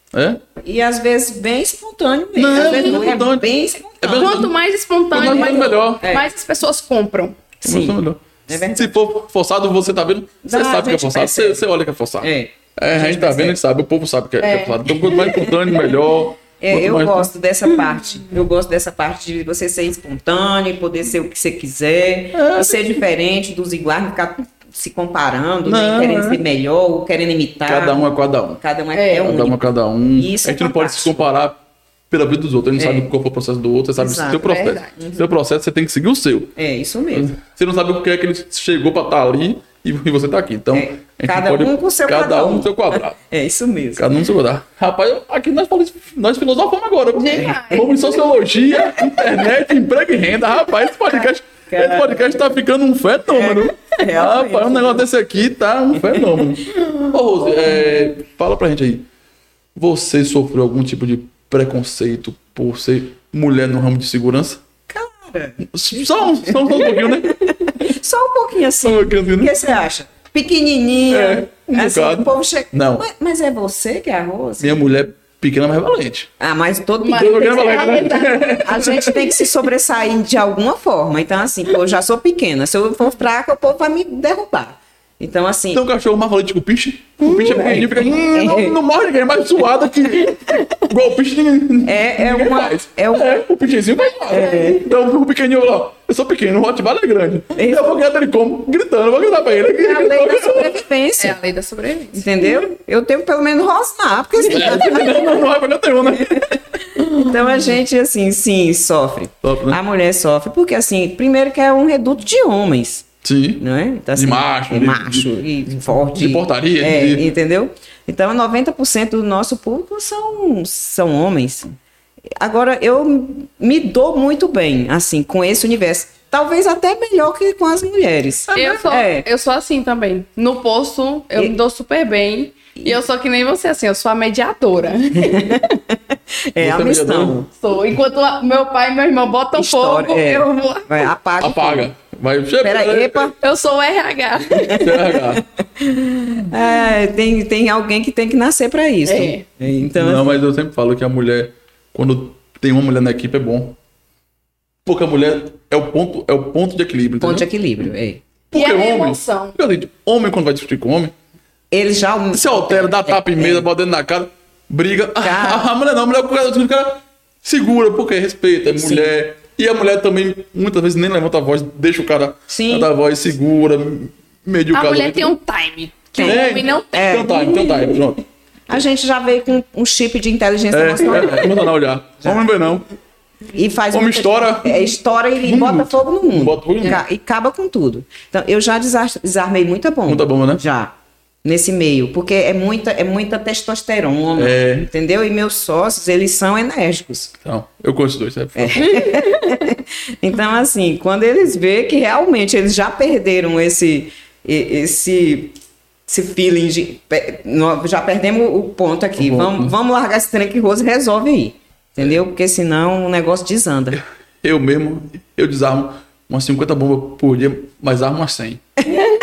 É? E às vezes bem espontâneo mesmo. Não, às vezes não é é espontâneo. bem É espontâneo. bem- Quanto mais espontâneo, Quanto mais mais, melhor. É. mais as pessoas compram. Sim. Começou melhor. É verdade. Se for forçado, você tá vendo, você Não, a sabe que é gente forçado, você, percebe. você olha que é forçado. É. É, a gente tá vendo, a gente sabe, o povo sabe que é, que é É. forçado. Então, quanto mais espontâneo, melhor. É, Quanto eu mais- né? gosto dessa parte. Eu gosto dessa parte de você ser espontâneo, e poder ser o que você quiser, É. e ser diferente dos iguais, não ficar se comparando, né, Não, querendo é. ser melhor, ou querendo imitar. Cada um é cada um. Cada um é, É. é Cada um a único. cada um. Isso a é gente não pode se fantástico. comparar pela vida dos outros. A gente É. sabe qual foi o processo do outro, você sabe o Exato, Uhum. seu processo. verdade. O Seu processo você tem que seguir o seu. É, isso mesmo. Você não sabe o que é que ele chegou pra estar ali e, e você tá aqui. Então, É. a gente não Cada pode- um com o seu Cada quadrado. um com seu quadrado. É isso mesmo. Cada um no seu lugar. Rapaz, eu- aqui nós, falamos, nós filosofamos agora. Demais. Vamos em sociologia, internet, emprego e renda. Rapaz, esse podcast, Cara. esse podcast tá ficando um fenômeno. É, realmente. Rapaz, um negócio desse aqui tá um fenômeno. Ô, Rose, é, fala pra gente aí. Você sofreu algum tipo de preconceito por ser mulher no ramo de segurança? Cara, Só um, só um pouquinho, né? só um pouquinho Só um assim. pouquinho, O né? que você acha? Pequenininha. É, um assim, bocado. o povo chega. Não. Mas, mas é você que é a Rose? Minha mulher pequena, mas valente. Ah, mas todo Mas- pequeno Todo tem lugar é que ser valente, né? A gente tem que se sobressair de alguma forma. Então, assim, pô, eu já sou pequena. Se eu for fraca, o povo vai me derrubar. Então, assim, Tem um cachorro mais valente que o Piche. O Piche é pequenininho, fica. Uhum. "Hum, não, não morre ninguém, é mais suado que. Igual o Piche ninguém. É- é ninguém uma- faz. é um- o Pichezinho vai embora. Então o pequenininho lá, eu sou pequeno, o Rottweiler é grande. Eu vou ganhar dele como? Gritando, eu vou gritar pra ele. é a lei É da a sobrevivência. lei da sobrevivência. Entendeu? Eu tenho que, pelo menos rosnar, porque assim, É. Não, não, não vai pra lugar nenhum, né? então a gente assim, sim, sofre. Sofre, né? A mulher sofre porque assim, primeiro que é um reduto de homens, Sim. não é? Então, assim, De macho, é de- macho e forte. de portaria, é, de- entendeu? Então 90% do nosso público são são homens. Agora eu me dou muito bem assim com esse universo. Talvez até melhor que com as mulheres. Tá Eu sou, É. eu sou assim também. No posto, eu E- me dou super bem. E eu sou que nem você, assim, eu sou a mediadora. É a Você é missão. mediador? sou. Enquanto a- meu pai e meu irmão botam História, fogo, é. eu vou. Vai, apaga. o Apaga. Vai. fogo. Peraí, epa. Eu sou o RH. Chega. É, tem, tem alguém que tem que nascer pra isso. É. Então, não, mas eu sempre falo que a mulher, quando tem uma mulher na equipe, é bom. Porque a mulher é o ponto, é o ponto de equilíbrio. ponto de entendeu? equilíbrio. é. E Porque é a homem. emoção. Porque, assim, homem, quando vai discutir com homem, Ele já É, se altera, É, dá tapa em mesa, bota dentro na cara, briga. Ah, Cara. A mulher não, a mulher, o cara, o cara segura, porque respeita, é mulher. E a mulher também, muitas vezes, nem levanta a voz, deixa o cara Sim. levantar a voz, segura, meio o A caso. mulher tem um time que o homem não tem. Então tá, então tá, pronto. A gente já veio com um chip de inteligência É, emocional é, é, emocional já. Homem não vê não. e faz Como muita- estoura- é, estoura e No bota mundo. fogo no mundo. Bota fogo no Ca- E acaba com tudo. Então, eu já desar- desarmei muita bomba. Muita bomba, né? Já. Nesse meio, porque é muita, é muita testosterona, É. entendeu? E meus sócios, eles são enérgicos. Então, eu conheço dois, é. Então, assim, quando eles veem que realmente eles já perderam esse, e- esse, esse feeling de. pe- nó- Já perdemos o ponto aqui. O ponto, né? Vamos, vamos largar esse trem que Rose resolve aí. Entendeu? Porque senão o negócio desanda. Eu mesmo, eu desarmo umas 50 bombas por dia, mas armo umas 100.